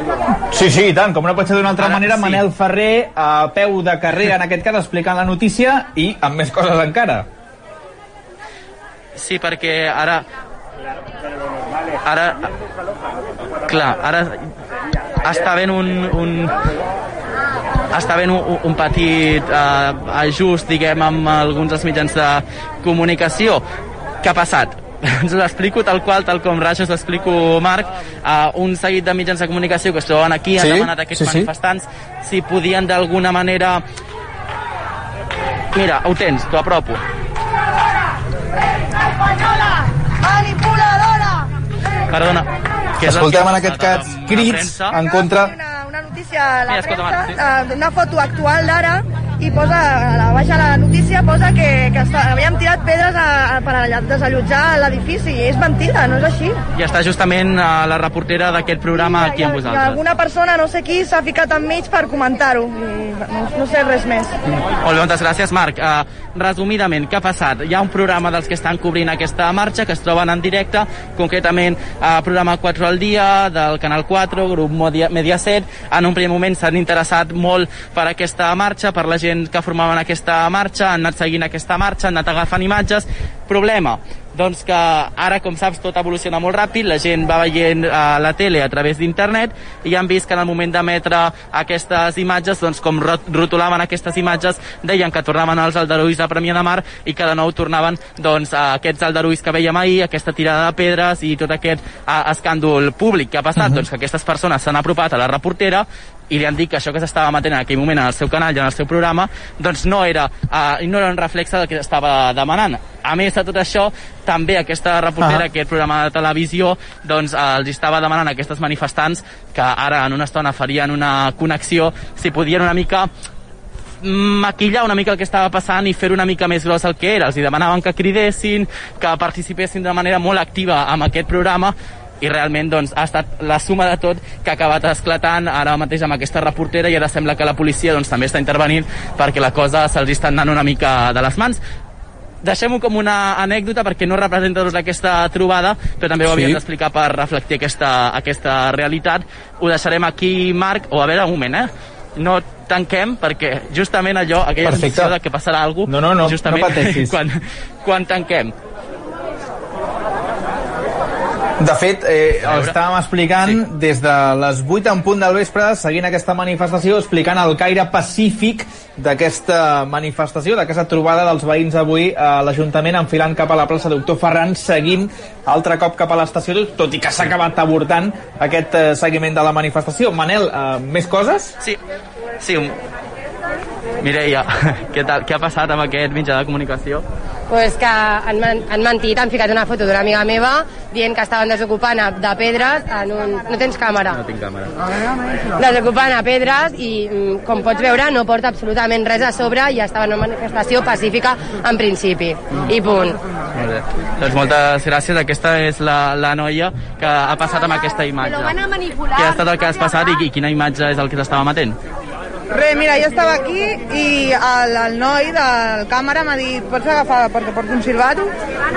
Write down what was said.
Sí, sí, i tant, com no pot ser d'una altra Ara, manera, sí. Manel Ferrer a peu de carrer, en aquest cas, explicant la notícia i amb més coses encara. Sí, perquè ara... Ara... Clar, ara està havent un, un està havent un, un petit eh, ajust, diguem, amb alguns dels mitjans de comunicació. Què ha passat? ens l'explico tal qual, tal com Raja us l'explico Marc, uh, un seguit de mitjans de comunicació que es troben aquí, sí? han demanat aquests sí, manifestants sí. si podien d'alguna manera mira, ho tens, t'ho apropo Perdona. Que Escoltem en aquest cas crits en contra... Una, una notícia a la premsa, eh, una foto actual d'ara, i posa, a la baixa la notícia posa que, que està, havíem tirat pedres a, a, per desallotjar l'edifici i és mentida, no és així. I està justament a eh, la reportera d'aquest programa aquí amb vosaltres. I alguna persona, no sé qui, s'ha ficat enmig per comentar-ho. No, no sé res més. Molt bé, moltes gràcies, Marc. Uh, resumidament, què ha passat? Hi ha un programa dels que estan cobrint aquesta marxa que es troben en directe, concretament uh, programa 4 al dia del Canal 4, grup Mediaset. En un primer moment s'han interessat molt per aquesta marxa, per la gent gent que formaven aquesta marxa, han anat seguint aquesta marxa, han anat agafant imatges. Problema, doncs que ara, com saps, tot evoluciona molt ràpid, la gent va veient uh, la tele a través d'internet i han vist que en el moment d'emetre aquestes imatges, doncs com rotulaven aquestes imatges, deien que tornaven els aldarulls de Premià de Mar i que de nou tornaven doncs, a aquests aldarulls que veiem ahir, aquesta tirada de pedres i tot aquest uh, escàndol públic que ha passat, uh -huh. doncs que aquestes persones s'han apropat a la reportera i li han dit que això que s'estava emetent en aquell moment en el seu canal i en el seu programa doncs no era, uh, no era un reflexe del que estava demanant. A més de tot això, també aquesta reportera, ah. aquest programa de televisió, doncs eh, els estava demanant a aquestes manifestants que ara en una estona farien una connexió, si podien una mica maquillar una mica el que estava passant i fer una mica més gros el que era. Els demanaven que cridessin, que participessin de manera molt activa amb aquest programa i realment doncs, ha estat la suma de tot que ha acabat esclatant ara mateix amb aquesta reportera i ara sembla que la policia doncs, també està intervenint perquè la cosa se'ls està anant una mica de les mans deixem-ho com una anècdota perquè no representa doncs, aquesta trobada, però també ho sí. havíem d'explicar per reflectir aquesta, aquesta realitat. Ho deixarem aquí, Marc, o a veure, un moment, eh? No tanquem perquè justament allò, aquella Perfecte. sensació de que passarà alguna cosa, no, no, no, justament no pateixis. quan, quan tanquem. De fet, eh, el estàvem explicant sí. des de les 8 en punt del vespre, seguint aquesta manifestació, explicant el caire pacífic d'aquesta manifestació, d'aquesta trobada dels veïns avui a l'Ajuntament enfilant cap a la plaça Doctor Ferran, seguint altre cop cap a l'estació, tot i que s'ha acabat avortant aquest eh, seguiment de la manifestació. Manel, eh, més coses? Sí, sí. Mireia, què, tal? què ha passat amb aquest mitjà de comunicació? pues que han, han mentit, han ficat una foto d'una amiga meva dient que estaven desocupant de pedres en un... No tens càmera? No tinc càmera. Desocupant a pedres i, mm, com pots veure, no porta absolutament res a sobre i estava en una manifestació pacífica en principi. I punt. Molt bé. Doncs moltes gràcies. Aquesta és la, la noia que ha passat amb aquesta imatge. Què ha estat el que has passat i, i quina imatge és el que t'estava matent? Re, mira, jo estava aquí i el, el noi del càmera m'ha dit pots agafar, perquè porto un silbato,